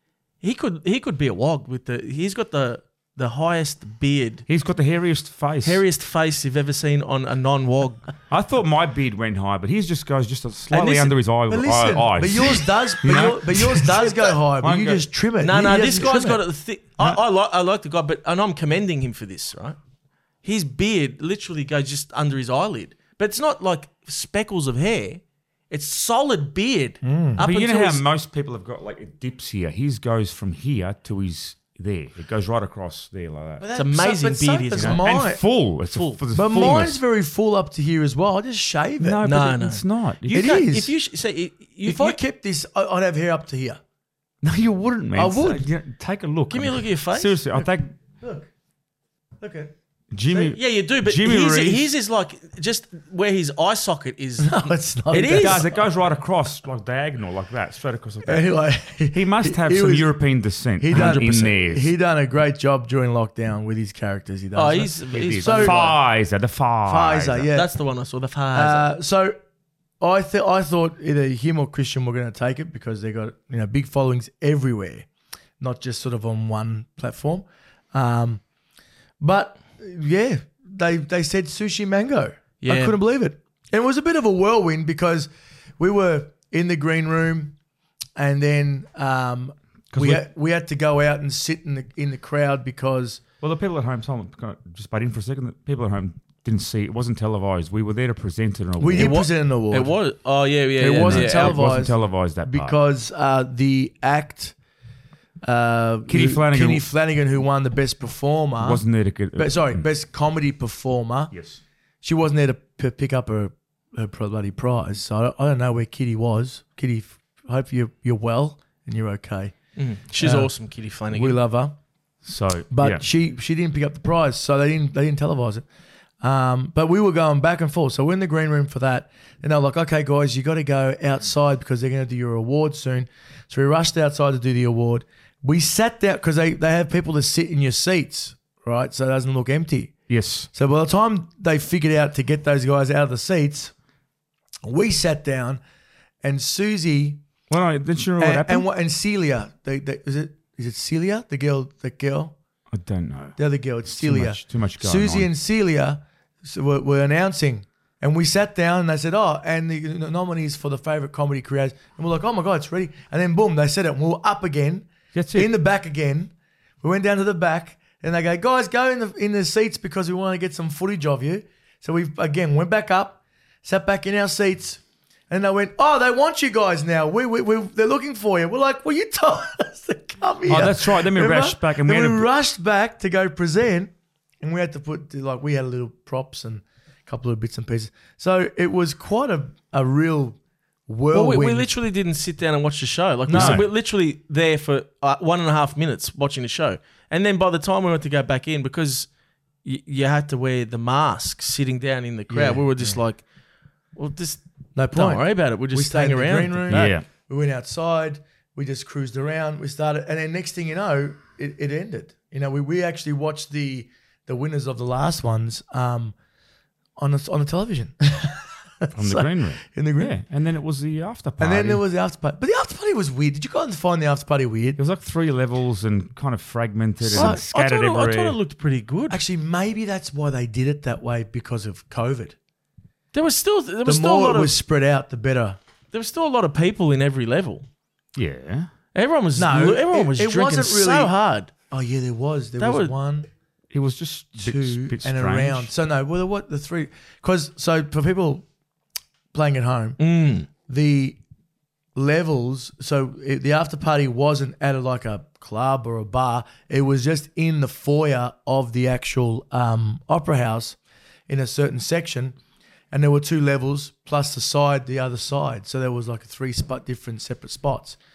he could he could be a wog with the. He's got the the highest beard, He's got the hairiest face. hairiest face you've ever seen on a non wog. I thought my beard went high, but his just goes just slightly listen- under his eye. But eye- listen, eyes. but yours does, but, know? your, but yours does go high, but Mine you go- just trim it. No, You- no, you this just guy's trim got a thick. I, I like I like the guy, but and I'm commending him for this, right? His beard literally goes just under his eyelid, but it's not like speckles of hair. It's solid beard Hmm. up But you until know how his- most people have got like it dips here. His goes from here to his there. It goes right across there like that. it's amazing but so beard. does isn't it? mine. and full. It's full. A, for the But mine's fullness. very full up to here as well. I just shave it. no, No, but no. it's not. You It can't- is. If you sh- say you, if you, I kept this, I- I'd have hair up to here. no, you wouldn't, man. I It's like, would. you know, take a look. Give me a look at your face. Seriously, I think Look, look at. Jimmy. yeah, you do, but Jimmy his, Reeves- his is like just where his eye socket is. No, it's not. It that. is. Guys, it goes right across, like diagonal, like that, straight across like that. Anyway, He must have Uh, he some was- European descent he done, in there. he done a great job during lockdown with his characters. He does. oh, mate. he's, he's So- Pfizer, the Pfizer. Pfizer, yeah. that's the one I saw. The Pfizer. Uh, so I th- I thought either him or Christian were going to take it because they got you know big followings everywhere, not just sort of on one platform. Um, but yeah, they they said sushi mango. I Yeah. couldn't believe it. And it was a bit of a whirlwind because we were in the green room, and then um, we we- had, we had to go out and sit in the in the crowd because Well, the people at home, someone can I just butt in for a second. The people at home didn't see it wasn't televised. We were there to present it. and all. we It did wa- present an award. it was. Oh yeah, yeah. It yeah, wasn't yeah, televised. It wasn't televised that part. because uh, the act uh, Kitty who- Flanagan- Kitty Flanagan, who won the best performer, wasn't there to get. Be- sorry, best comedy performer. Yes. She wasn't there to p- pick up her, her pro- bloody prize. So I don't, I don't know where Kitty was. Kitty, f- I hope you're you're well and you're okay. She's awesome, Kitty Flanagan. Mm. We love her, So, but yeah. she she didn't pick up the prize, so they didn't they didn't televise it. Um, but we were going back and forth. So we're in the green room for that. And they're like, okay, guys, you got to go outside because they're going to do your award soon. So we rushed outside to do the award. We sat down because they, they have people to sit in your seats, right? So it doesn't look empty. yes, So by the time they figured out to get those guys out of the seats, we sat down and Susie well, no, didn't you know what and, happened? and, what- and Celia, they, they, is it is it Celia? The girl, the girl, I don't know. the other girl, it's Too Celia. much, too much going Susie on. and Celia s- were, were announcing, and we sat down and they said, "Oh, and the nominees for the favorite comedy creators." And we're like, "Oh my god, it's ready!" And then boom, they said it. And we were up again, That's it. in the back again. We went down to the back, and they go, "Guys, go in the in the seats because we want to get some footage of you." So we again went back up, sat back in our seats. And they went, oh, they want you guys now. We, we, we, they're looking for you. We're like, well, you told us to come here. Oh, that's right. Then we rushed back and Then we we had a- rushed back to go present. and we had to put like we had little props and a couple of bits and pieces. So it was quite a a real Well, whirlwind. we, we literally didn't sit down and watch the show. Like we No. s- we're literally there for uh, one and a half minutes watching the show, and then by the time we went to go back in, because y- you had to wear the mask sitting down in the crowd, Yeah, we were just like, "Well, just no don't point. worry about it. We're just we stayed staying in the around." green room. Yeah. We went outside. We just cruised around. We started, and then next thing you know, it, it ended. You know, we, we actually watched the the winners of the last ones um, on the, on the television from the green room. in the green. Yeah, and then it was the after party. And then there was the after party, but the after party was weird. Did you guys find the after party weird? It was like three levels and kind of fragmented I, I and thought scattered it, I thought everywhere. it looked pretty good. Actually, maybe that's why they did it that way because of COVID. There was still there was The still a more lot it of was spread out, the better. there was still a lot of people in every level. yeah. Everyone was No, everyone it- was it drinking wasn't so really- hard. Oh yeah, there was. There That was was- one, It was just a bit, two, bit and strange. around. So no, well, what the three? Because so for people playing at home, Mm. the levels. So it, the after party wasn't at a, like a club or a bar. It was just in the foyer of the actual um, opera house, in a certain section, and there were two levels plus the side, the other side. So there was like three spot, different separate spots.